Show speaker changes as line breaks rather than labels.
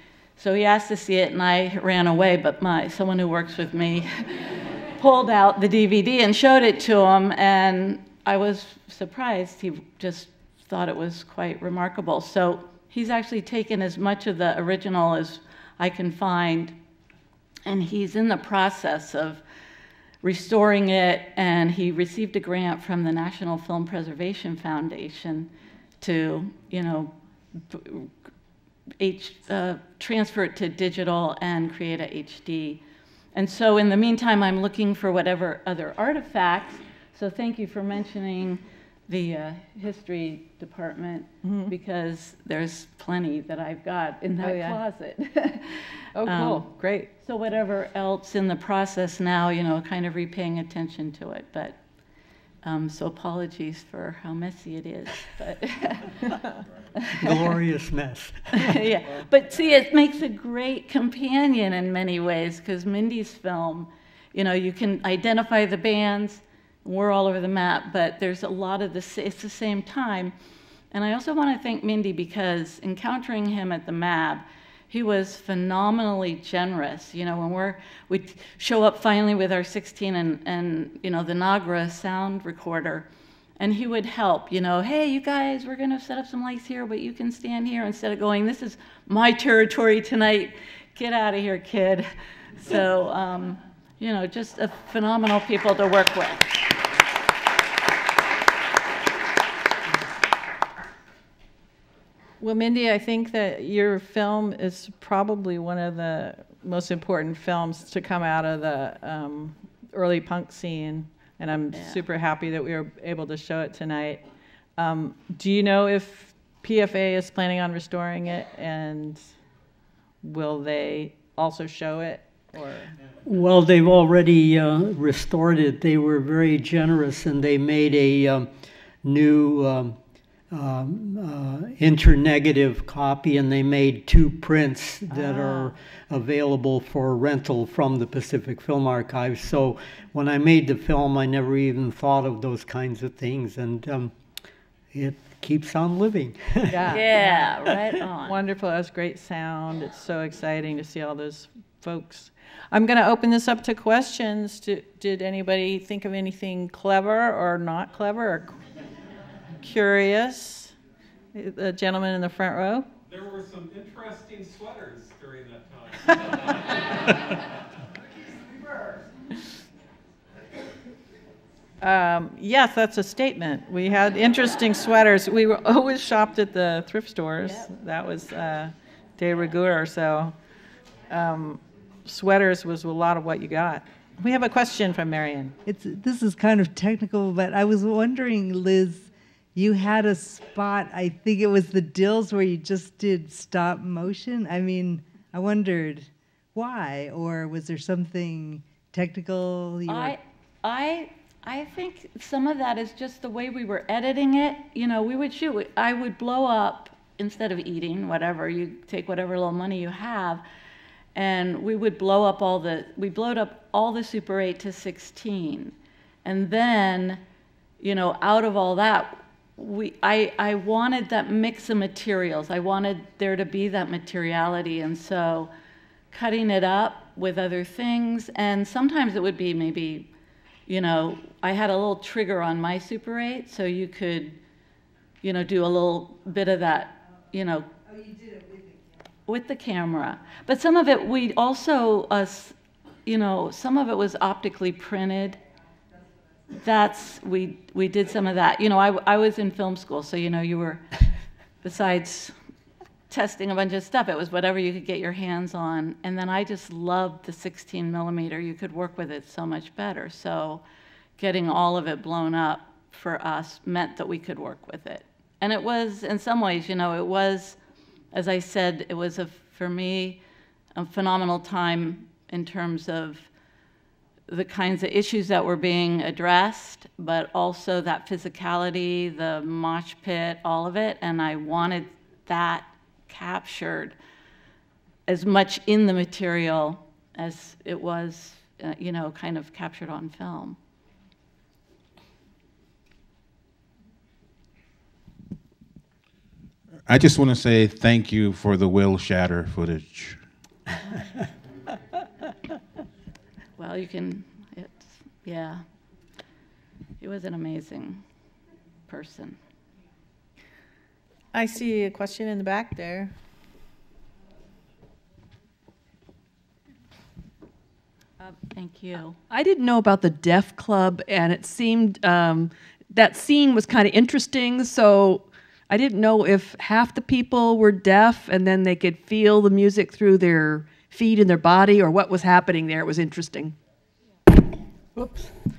so he asked to see it, and I ran away, but my, someone who works with me pulled out the DVD and showed it to him, and I was surprised. He just thought it was quite remarkable. So he's actually taken as much of the original as I can find, and he's in the process of restoring it. And he received a grant from the National Film Preservation Foundation to, you know, uh, transfer it to digital and create a HD. And so in the meantime, I'm looking for whatever other artifacts. So thank you for mentioning the uh, history department
Mhm.
because there's plenty that I've got in that
Oh, yeah.
closet.
Oh,
Um,
cool. Great.
So whatever else in the process now, you know, kind of repaying attention to it, but, um, so apologies for how messy it is, but.
Glorious mess.
Yeah, but see, it makes a great companion in many ways, because Mindy's film, you know, you can identify the bands, we're all over the map, but there's a lot of the, s- it's the same time. And I also want to thank Mindy because encountering him at the MAB, he was phenomenally generous. You know, when we're, we show up finally with our 16 and, and, you know, the Nagra sound recorder, and he would help, you know, hey, you guys, we're going to set up some lights here, but you can stand here instead of going, this is my territory tonight. Get out of here, kid. So, um, you know, just a phenomenal people to work with.
Well, Mindy, I think that your film is probably one of the most important films to come out of the um, early punk scene, and I'm
Yeah.
super happy that we were able to show it tonight. Um, do you know if PFA is planning on restoring it, and will they also show it? Or
Well, they've already uh, restored it. They were very generous and they made a um, new um, um, uh, internegative copy and they made two prints that are available for rental from the Pacific Film Archive. So when I made the film, I never even thought of those kinds of things and um, it keeps on living.
yeah,
Yeah, right on.
wonderful. That's great sound. It's so exciting to see all those folks. I'm going to open this up to questions. Did, did anybody think of anything clever or not clever or curious? The gentleman in the front row.
There were some interesting sweaters during that time.
Um, yes, that's a statement. We had interesting sweaters. We were always shopped at the thrift stores. That was uh, de rigueur. So um, sweaters was a lot of what you got. We have a question from Marion.
It's this is kind of technical, but I was wondering, Liz, you had a spot. I think it was the Dils where you just did stop motion. I mean, I wondered why, or was there something technical? You were-
I, I, I think some of that is just the way we were editing it. You know, we would shoot. I would blow up instead of eating whatever. You take whatever little money you have, and we would blow up all the. We blowed up all the Super 8 to 16, and then, you know, out of all that, we I I wanted that mix of materials. I wanted there to be that materiality, and so cutting it up with other things, and sometimes it would be maybe you know, I had a little trigger on my Super 8, so you could, you know, do a little bit of that, you know. With the camera. But some of it, we also, uh, us, you know, some of it was optically printed. That's, we, we did some of that. You know, I, I was in film school, so, you know, you were, besides testing a bunch of stuff. It was whatever you could get your hands on. And then I just loved the 16 millimeter. You could work with it so much better. So getting all of it blown up for us meant that we could work with it. And it was, in some ways, you know, it was, as I said, it was a, for me, a phenomenal time in terms of the kinds of issues that were being addressed, but also that physicality, the mosh pit, all of it. And I wanted that captured as much in the material as it was, uh, you know, kind of captured on film.
I just want to say thank you for the Will Shatter footage.
Well, you can, it's, yeah. He was an amazing person.
I see a question in the back there.
Uh, Thank you.
I didn't know about the Deaf Club, and it seemed um, that scene was kind of interesting. So I didn't know if half the people were deaf and then they could feel the music through their feet and their body, or what was happening there. It was interesting.